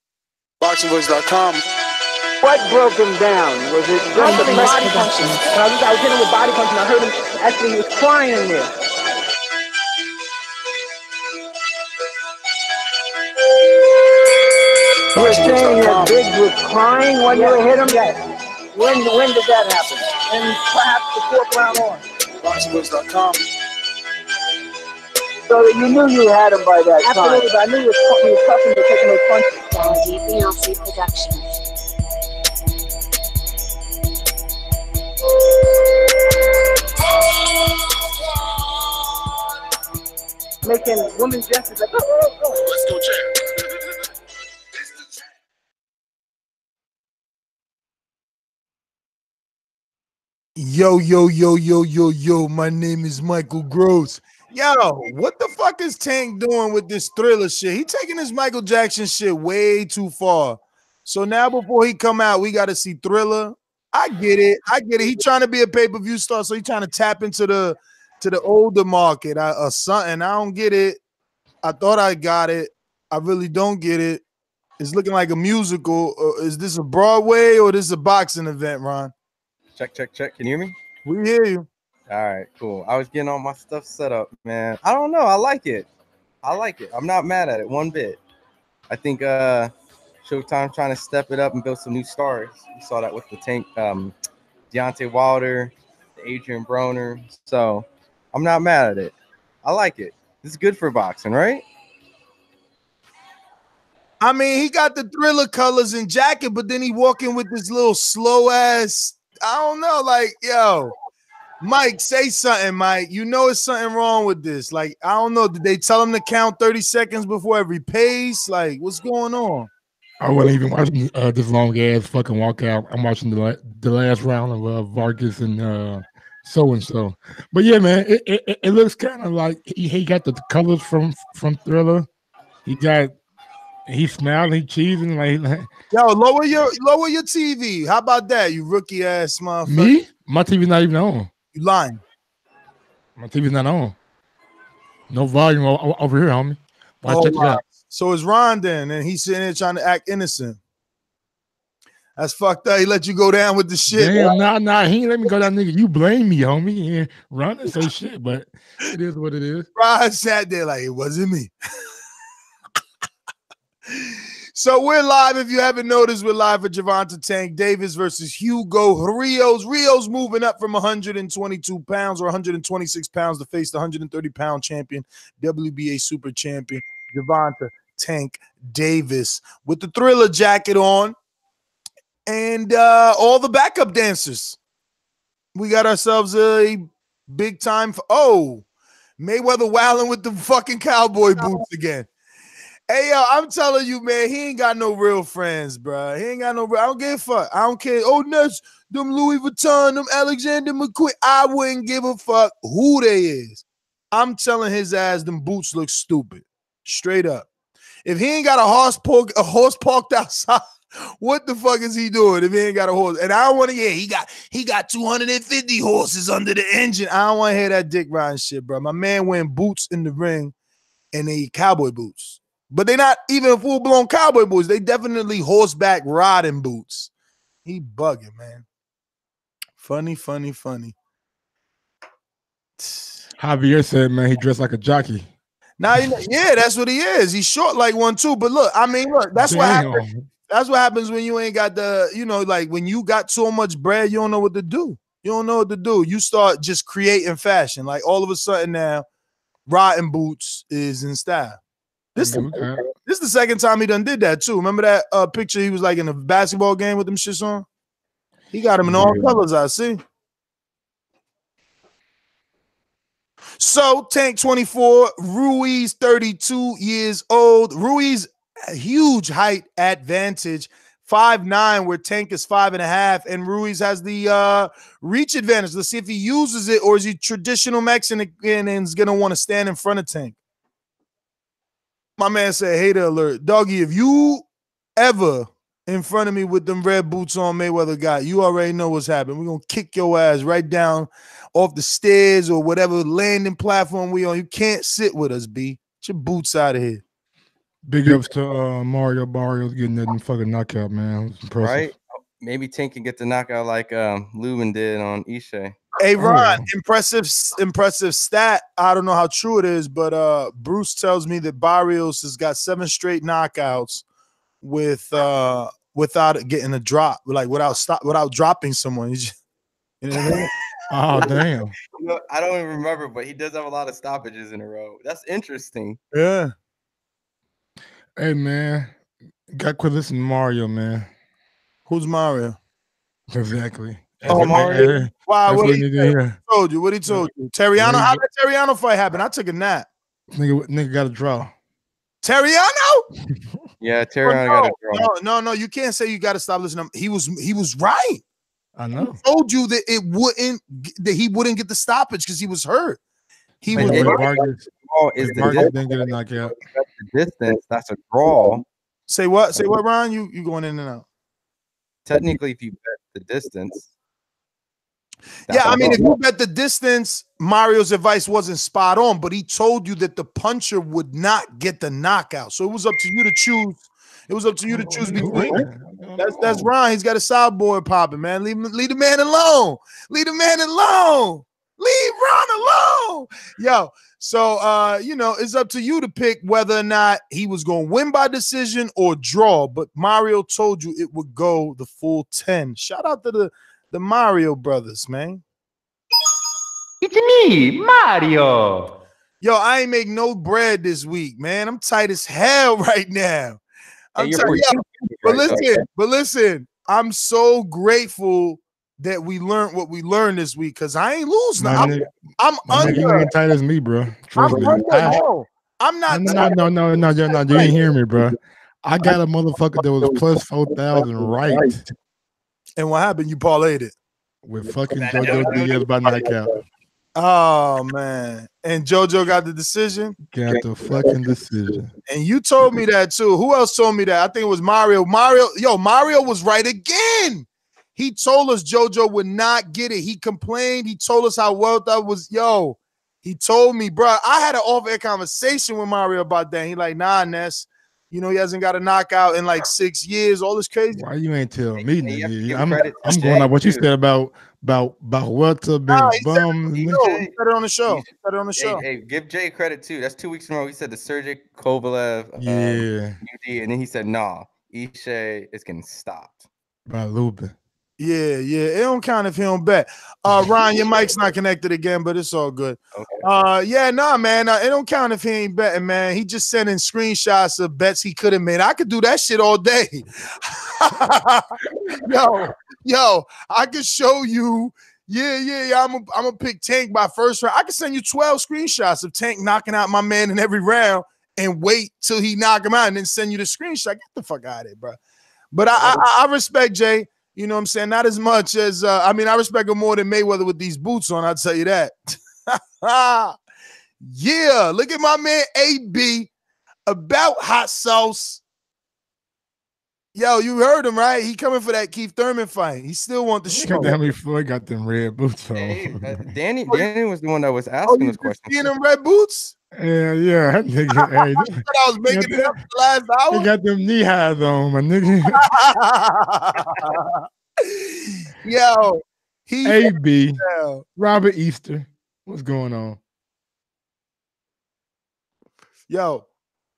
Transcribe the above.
BoxingVoice.com. What broke him down? Was it just Probably the body production. punches? I was, I was hitting him with body punches. and I heard him actually he was crying there. You were saying that Biggs was crying when you hit him? Yes. When, when did that happen? And perhaps the fourth round on. BoxingVoice.com. So you knew you had him by that Absolutely, time. but I knew he was, he was tough to taking those punches. Quality Beyonce Productions. Making women's justice like, oh, oh, oh. Let's go check. Yo, yo, yo, yo, yo, yo. My name is Michael Gross. Yo, what the fuck is Tank doing with this thriller shit? He taking this Michael Jackson shit way too far. So now before he come out, we gotta see Thriller. I get it. I get it. He trying to be a pay-per-view star, so he trying to tap into the to the older market I, or something. I don't get it. I thought I got it. I really don't get it. It's looking like a musical. Uh, is this a Broadway or this a boxing event, Ron? Check, check, check. Can you hear me? We hear you. All right, cool. I was getting all my stuff set up, man. I don't know. I like it. I like it. I'm not mad at it one bit. I think uh Showtime trying to step it up and build some new stars. We saw that with the tank, um, Deontay Wilder, Adrien Broner. So I'm not mad at it. I like it. It's good for boxing, right? I mean, he got the thriller colors and jacket, but then he walking with this little slow ass. I don't know, like yo, Mike, say something, Mike. You know it's something wrong with this. Like I don't know. Did they tell him to count thirty seconds before every pace? Like what's going on? I wasn't even watching uh, this long ass fucking walkout. I'm watching the la- the last round of uh, Vargas and uh, so and so. But yeah, man, it it, it- it looks kind of like he, he got the colors from from Thriller. He got he smiling, he cheesing like, like Yo, lower your lower your TV. How about that? You rookie ass motherfucker. me. My TV's not even on. You lying? My TV's not on. No volume over here, homie. Why Oh, check it? So it's Ron then, and he's sitting there trying to act innocent. That's fucked up. He let you go down with the shit. Damn, nah, nah, he ain't let me go down, nigga. You blame me, homie. He Ron and say shit, but it is what it is. Ron sat there like it wasn't me. so we're live. If you haven't noticed, we're live for Gervonta Tank Davis versus Hugo Ruiz. Ruiz moving up from 122 pounds or 126 pounds to face the 130 pound champion, WBA super champion, Gervonta Tank Davis, with the thriller jacket on and uh, all the backup dancers. We got ourselves a big time. For, oh, Mayweather wilding with the fucking cowboy boots again. Hey yo, I'm telling you, man, he ain't got no real friends, bro. He ain't got no. I don't give a fuck. I don't care. Oh, nuts, them Louis Vuitton, them Alexander McQueen. I wouldn't give a fuck who they is. I'm telling his ass, them boots look stupid, straight up. If he ain't got a horse park, a horse parked outside, what the fuck is he doing if he ain't got a horse? And I don't want to hear he got he got 250 horses under the engine. I don't want to hear that dick riding shit, bro. My man wearing boots in the ring and they cowboy boots. But they're not even full blown cowboy boots. They definitely horseback riding boots. He bugging, man. Funny, funny, funny. Javier said, man, he dressed like a jockey. Now, yeah, that's what he is. He's short like one too. But look, I mean, look, that's what happens. That's what happens when you ain't got the, you know, like when you got so much bread, you don't know what to do. You don't know what to do. You start just creating fashion. Like all of a sudden now, riding boots is in style. This, Okay. this is the second time he done did that too. Remember that uh, picture? He was like in a basketball game with them shits on. He got him in all colors. I see. So Tank 24, Ruiz 32 years old. Ruiz a huge height advantage. Five nine, where Tank is five and a half, and Ruiz has the uh reach advantage. Let's see if he uses it or is he traditional Mexican and is gonna want to stand in front of Tank. My man said, hater alert. Doggy, if you ever in front of me with them red boots on Mayweather guy, you already know what's happening. We're gonna kick your ass right down off the stairs or whatever landing platform we on. You can't sit with us, B. Get your boots out of here. Big ups to uh, Mario Barrios getting that fucking knockout, man. Impressive. Right? Maybe Tank can get the knockout like um Lubin did on Ishe. Hey Oh, Ron, yeah. impressive, impressive stat. I don't know how true it is, but uh Bruce tells me that Barrios has got seven straight knockouts with uh without getting a drop, like without stop without dropping someone. He just- you know what I mean? Oh damn. You know, I don't even remember, but he does have a lot of stoppages in a row. That's interesting. Yeah. Hey man, got quit listening to Mario, man. Who's Mario? Exactly. Oh, That's what- Mario. Wow, what what he you need to hear. told you? What he told you? Terriano, how did that Terriano fight happen? I took a nap. Nigga, nigga got a draw. Terriano? Yeah, oh, Terry got a draw. No, no, no. You can't say you got to stop listening. He was he was right. I know. Told you that it wouldn't that he wouldn't get the stoppage because he was hurt. He But was it- Vargas, is the Vargas distance. didn't get a knockout. the distance. That's a draw. Say what? Say what, Ron? You you going in and out? Technically, if you bet the distance. yeah, I mean, if you bet the distance, Mario's advice wasn't spot on, but he told you that the puncher would not get the knockout. So it was up to you to choose. It was up to you to choose oh, between. That's that's oh. Ron. He's got a sideboard popping, man. Leave him, leave the man alone. Leave the man alone. Leave Ron alone. Yo, so uh, you know, it's up to you to pick whether or not he was going to win by decision or draw. But Mario told you it would go the full 10. Shout out to the the Mario brothers, man. It's me, Mario. Yo, I ain't make no bread this week, man. I'm tight as hell right now. I'm tight- yo, but listen, but listen, I'm so grateful that we learned what we learned this week because I ain't losing. My I'm, nigga, I'm my nigga, you ain't tight as me, bro. I'm me. under. I- No, I'm not. no, tight. no, no, no, no, no, you ain't hear me, bro. I got a motherfucker that was plus four thousand right And what happened? You parlayed it. with fucking JoJo Diaz by knockout. Oh man. And JoJo got the decision. Got the fucking decision. And you told me that too. Who else told me that? I think it was Mario. Mario, yo, Mario was right again. He told us JoJo would not get it. He complained. He told us how well that was. Yo, he told me, bro. I had an off-air conversation with Mario about that. He like, nah, Ness. You know, he hasn't got a knockout in like six years. All this crazy. Why you ain't tell me, Hey, you nigga? I'm, I'm Jay, going off what you too. said about about about Huerta being Nah, a said- bum. he nigga. No, he said it on the show. He said it on the show. hey, give Jay credit too. That's two weeks in a row. He said the Sergey Kovalev, um, Yeah, UD, and then he said, "Nah, Ishe is getting stopped." by Lubin. Yeah, yeah. It don't count if he don't bet. Uh Ryan, your mic's not connected again, but it's all good. Okay. Uh yeah, nah, man. Uh, it don't count if he ain't betting, man. He just sending screenshots of bets he could have made. I could do that shit all day. yo, yo, I could show you. Yeah, yeah, yeah. I'm a, I'm gonna pick Tank by first round. I can send you 12 screenshots of Tank knocking out my man in every round and wait till he knock him out and then send you the screenshot. Get the fuck out of here, bro. But I, I, I respect Jay. You know what I'm saying? Not as much as uh, I mean, I respect him more than Mayweather with these boots on. I'll tell you that. yeah, look at my man AB about hot sauce. Yo, you heard him right? He coming for that Keith Thurman fight. He still want the show. Damn, me Floyd got them red boots on. Hey, uh, Danny, Oh, Danny was the one that was Oh, asking you this just question. seeing them red boots? Yeah, yeah, that nigga, hey, I thought I was making it up for the last he hour. got them knee highs on, my nigga. Yo, he AB, Yo, Robert Easter, what's going on? Yo,